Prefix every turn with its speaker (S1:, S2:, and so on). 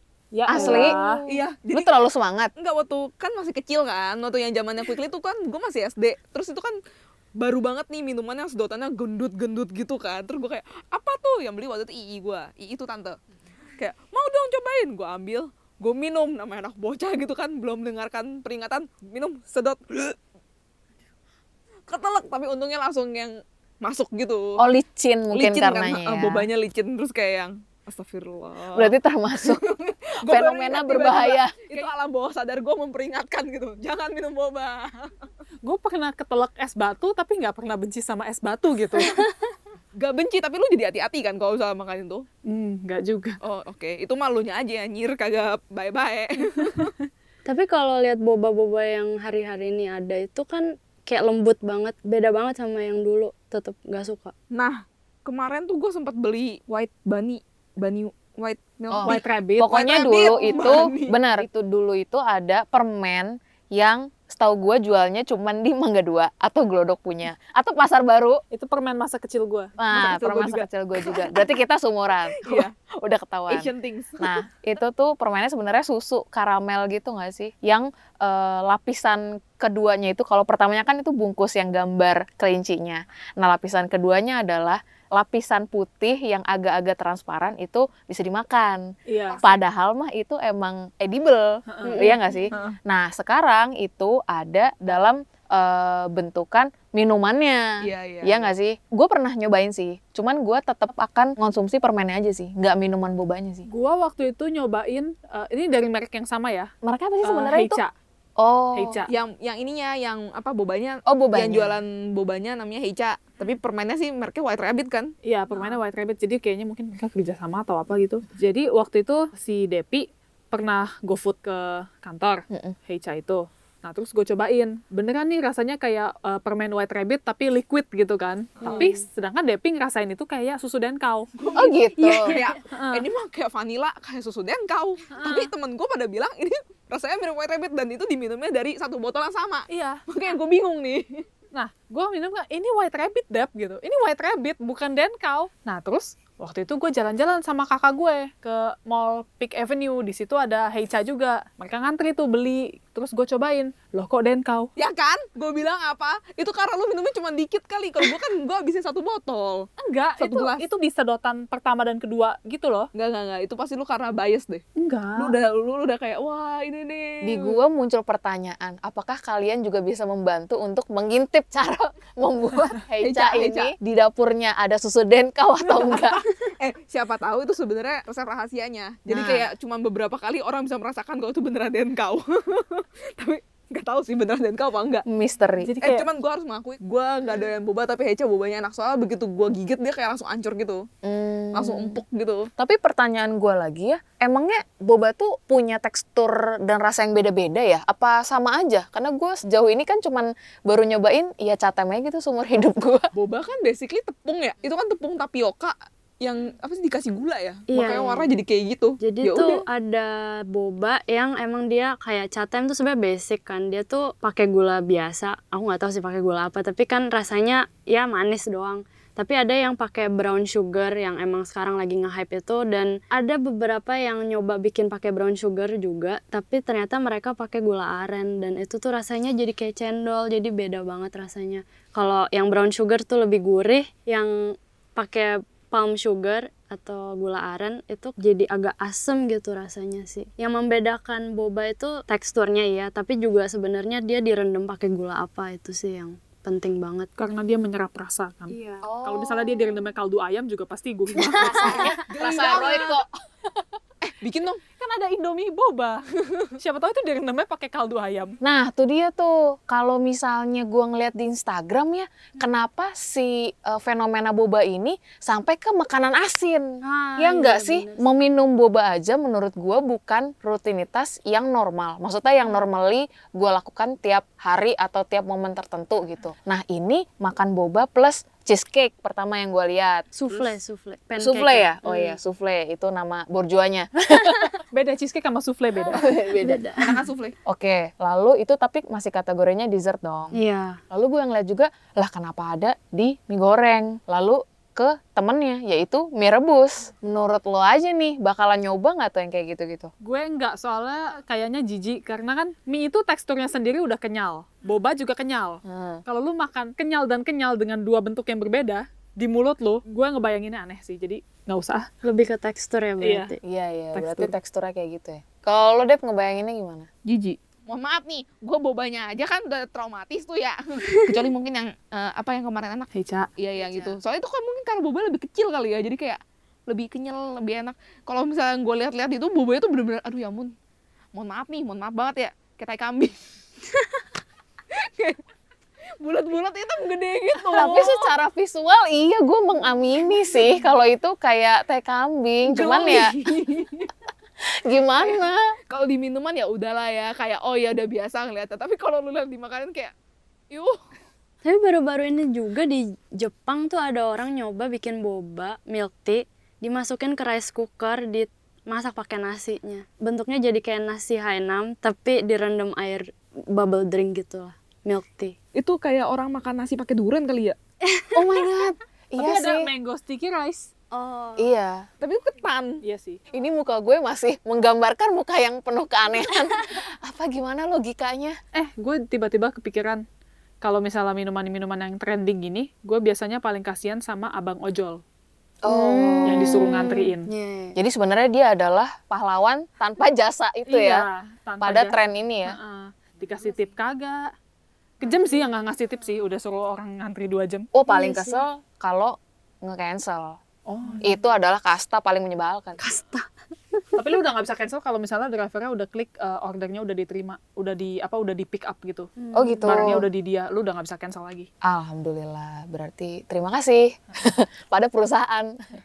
S1: Ya
S2: Asli?
S1: elah.
S3: Iya,
S2: Lo
S3: jadi
S2: terlalu semangat.
S3: enggak waktu kan masih kecil kan. Waktu yang zamannya quickly tuh kan gue masih SD. Terus itu kan baru banget nih minuman yang sedotannya gendut-gendut gitu kan. Terus gue kayak, apa tuh? Yang beli waktu itu Ii gue. Ii itu tante. Kayak, mau dong cobain. Gue ambil, gue minum. Namanya anak bocah gitu kan. Belum dengarkan peringatan. Minum, sedot. Ketelek, tapi untungnya langsung yang masuk gitu.
S2: Oh, licin mungkin
S3: licin
S2: karenanya
S3: kan,
S2: ya.
S3: bobanya licin. Terus kayak yang, astagfirullah.
S2: Berarti termasuk
S3: Gua baru
S2: fenomena
S3: ingat tiba-tiba,
S2: berbahaya.
S3: itu alam bawah sadar gue memperingatkan gitu jangan minum boba
S1: Gue pernah ketelak es batu, tapi nggak pernah benci sama es batu gitu.
S3: gak benci tapi lu jadi hati-hati kan kalau usah makan itu
S1: Hmm, nggak juga.
S3: oh oke itu malunya aja nyir kagak bye-bye
S4: Tapi kalau lihat boba-boba yang hari-hari ini ada itu kan kayak lembut banget, beda banget sama yang dulu. Tetep gak suka.
S3: nah kemarin tuh gue sempat beli white bunny bunny white milk
S2: Oh.
S3: tea.
S1: White rabbit.
S2: Pokoknya
S3: Rabbit,
S2: dulu
S3: Bani.
S2: itu benar itu dulu itu ada permen yang setahu gue jualnya cuman di Mangga Dua atau Glodok punya atau Pasar Baru.
S1: Itu permen masa kecil gue.
S2: Nah,
S3: Masa kecil gua
S2: permen masa
S3: juga.
S2: kecil gue juga. Berarti kita seumuran.
S3: Iya.
S2: Udah ketahuan.
S3: Asian things
S2: Nah, itu tuh permennya sebenarnya susu karamel gitu nggak sih? Yang eh, lapisan keduanya itu kalau pertamanya kan itu bungkus yang gambar kelincinya. Nah, lapisan keduanya adalah lapisan putih yang agak-agak transparan itu bisa dimakan.
S1: Iya.
S2: Padahal mah itu emang edible, iya nggak sih?
S3: Heeh.
S2: Nah sekarang itu ada dalam eh, bentukan minumannya,
S3: iya iya
S2: iya nggak sih? Gue pernah nyobain sih, cuman gue tetap akan konsumsi permennya aja sih, nggak minuman bobanya sih.
S1: Gue waktu itu nyobain, eh, ini dari merek yang sama ya.
S2: Mereka apa sih
S1: eh,
S2: sebenarnya itu?
S1: Heica.
S2: Oh,
S1: Heica.
S3: yang yang ininya yang apa bobanya
S2: oh bobanya.
S3: yang jualan bobanya namanya Heica tapi permennya sih mereknya White Rabbit kan
S1: Iya, permainan White Rabbit. Jadi kayaknya mungkin mereka kerja sama atau apa gitu. Jadi waktu itu si Depi pernah go food ke kantor
S2: Mm-mm.
S1: Heicha itu. Nah terus gue cobain, beneran nih rasanya kayak eh, permen White Rabbit tapi liquid gitu kan.
S2: Hmm.
S1: Tapi sedangkan Depi ngerasain itu kayak susu dan kau.
S2: Oh gitu.
S3: kayak ini mah kayak vanilla kayak susu dan kau tapi temen gue pada bilang ini rasanya mirip white rabbit dan itu diminumnya dari satu botol yang sama
S1: Iya.
S3: makanya gue bingung nih
S1: Nah gue minum kan, ini White Rabbit Dep gitu. Ini White Rabbit bukan dan kau. Nah terus waktu itu gue jalan-jalan sama kakak gue ke Mall Peak Avenue. Di situ ada Heicha juga. Mereka ngantri tuh beli. Terus gue cobain, loh kok dan kau?
S3: ya kan gue bilang apa itu karena lu minumnya cuma dikit kali kalau gue kan gue habisin satu botol
S1: Enggak,
S3: Satu
S1: itu
S3: gelas.
S1: itu di sedotan pertama dan kedua gitu loh.
S3: Enggak, enggak, enggak. Itu pasti lu karena bias deh. Lu
S1: Enggak.
S3: udah, lu udah kayak, wah ini nih.
S2: Di gua muncul pertanyaan, apakah kalian juga bisa membantu untuk mengintip cara membuat Heica
S3: Heica, Heica.
S2: ini di dapurnya ada susu denkau atau enggak?
S3: Eh, siapa tahu itu sebenarnya resep rahasianya. Jadi
S2: Nah.
S3: kayak cuma beberapa kali orang bisa merasakan kalau itu beneran dan kau. Tapi nggak tahu sih beneran dan kau apa enggak
S2: misteri
S3: eh
S1: Jadi kayak
S3: cuman gue harus mengakui gue nggak doyan boba tapi Hecha bobanya enak soalnya begitu gue gigit dia kayak langsung ancur gitu
S2: Hmm.
S3: langsung empuk gitu
S2: Tapi pertanyaan gue lagi ya, emangnya boba tuh punya tekstur dan rasa yang beda-beda ya? Apa sama aja? Karena gue sejauh ini kan cuman baru nyobain ya catamnya gitu seumur hidup gue.
S3: boba kan basically tepung ya itu kan tepung tapioka yang apa sih dikasih gula ya
S4: Iya,
S3: makanya
S4: iya.
S3: warna jadi kayak gitu
S4: Jadi
S3: ya udah
S4: tuh ada boba yang emang dia kayak catem tuh sebenarnya basic kan. Dia tuh pakai gula biasa. Aku nggak tahu sih pakai gula apa, tapi kan rasanya ya manis doang. Tapi ada yang pakai brown sugar yang emang sekarang lagi nge-hype itu dan ada beberapa yang nyoba bikin pakai brown sugar juga, tapi ternyata mereka pakai gula aren dan itu tuh rasanya jadi kayak cendol, jadi beda banget rasanya. Kalau yang brown sugar tuh lebih gurih, yang pakai palm sugar atau gula aren itu jadi agak asem gitu rasanya sih. Yang membedakan boba itu teksturnya ya, tapi juga sebenarnya dia direndam pakai gula apa itu sih yang penting banget.
S1: karena dia menyerap rasa kan.
S4: Iya.
S2: Oh.
S1: Kalau misalnya dia direndamnya kaldu ayam juga pasti gue
S2: rasa roid kok.
S3: bikin dong
S1: kan ada Indomie boba. Siapa tahu itu direndamnya pakai kaldu ayam.
S2: Nah tuh dia tuh, kalau misalnya gue ngeliat di Instagram ya, kenapa si eh, fenomena boba ini sampai ke makanan asin?
S4: Nah,
S2: Ya enggak
S4: iya,
S2: sih, meminum boba aja menurut gua bukan rutinitas yang normal. Maksudnya yang normally gua lakukan tiap hari atau tiap momen tertentu gitu. Nah ini makan boba plus cheesecake pertama yang gua lihat.
S4: Souffle, souffle. Pancake
S2: Souffle ya? Oh
S4: Hmm.
S2: iya, souffle itu nama borjuanya.
S1: Beda cheesecake sama souffle beda.
S2: Beda.
S3: enakan souffle
S2: Oke, lalu itu tapi masih kategorinya dessert dong.
S4: Iya.
S2: Lalu gue ngeliat juga, lah kenapa ada di mie goreng? Lalu ke temennya, yaitu mie rebus. Menurut lo aja nih, bakalan nyoba nggak tuh yang kayak gitu-gitu?
S1: Gue enggak soalnya kayaknya jijik karena kan mie itu teksturnya sendiri udah kenyal. Boba juga kenyal.
S2: Hmm.
S1: Kalau lu makan kenyal dan kenyal dengan dua bentuk yang berbeda di mulut lu, gue ngebayanginnya aneh sih. Jadi nggak usah.
S4: Lebih ke tekstur ya berarti.
S2: Iya, iya.
S1: Tekstur.
S2: Berarti teksturnya kayak gitu ya. Kalau lo Dep ngebayanginnya gimana?
S1: Jijik.
S3: mohon maaf nih gue bobanya aja kan udah traumatis tuh ya kecuali mungkin yang eh, apa yang kemarin enak
S1: Hei, Ca.
S3: Iya iya gitu. Soalnya itu kan mungkin karena boba lebih kecil kali ya. Jadi kayak lebih kenyal, lebih enak. Kalau misalnya gue lihat-lihat itu bobanya tuh bener-bener aduh ya ampun. Mohon maaf nih, mohon maaf banget ya. Kayak tai kambing. Kayak Bulat-bulat itu gede gitu.
S2: Tapi secara visual iya gue mengamini sih kalau itu kayak teh kambing. Cuman ya gimana?
S3: Kalau di minuman ya udahlah ya, kayak oh ya udah biasa ngeliatnya. Tapi kalau lu lihat di makanan kayak yuh,
S4: Tapi baru-baru ini juga di Jepang tuh ada orang nyoba bikin boba milk tea dimasukin ke rice cooker di masak pakai nasinya. Bentuknya jadi kayak nasi Hainam tapi direndam air bubble drink gitu lah, milk tea.
S3: itu kayak orang makan nasi pakai durian kali ya.
S2: Oh my god.
S1: Tapi
S2: Iya
S1: ada
S2: sih.
S1: mango sticky rice.
S4: Oh.
S2: Iya.
S3: Tapi itu ketan.
S1: Iya sih.
S2: Ini muka gue masih menggambarkan muka yang penuh keanehan. Apa gimana logikanya?
S1: Eh, gue tiba-tiba kepikiran kalau misalnya minuman-minuman yang trending gini, gue biasanya paling kasihan sama abang ojol
S2: Oh.
S1: yang disuruh ngantriin.
S4: Iya.
S2: Jadi sebenarnya dia adalah pahlawan tanpa jasa itu ya.
S1: Iya, tanpa Iya
S2: Pada
S1: jas-
S2: tren ini ya.
S1: Heeh. dikasih tip kagak. Kejam sih yang nggak ngasih tip sih, udah suruh orang ngantri dua jam.
S2: Oh paling
S4: Iya sih.
S2: kesel kalau nge-cancel.
S1: Oh.
S2: Itu adalah kasta paling menyebalkan.
S4: Hmm,
S1: Tapi lu udah nggak bisa cancel kalau misalnya drivernya udah klik eh, ordernya udah diterima, udah di apa udah di pick up gitu.
S2: Oh gitu.
S1: Barangnya udah di dia, lu udah nggak bisa cancel lagi.
S2: Alhamdulillah, berarti terima kasih pada perusahaan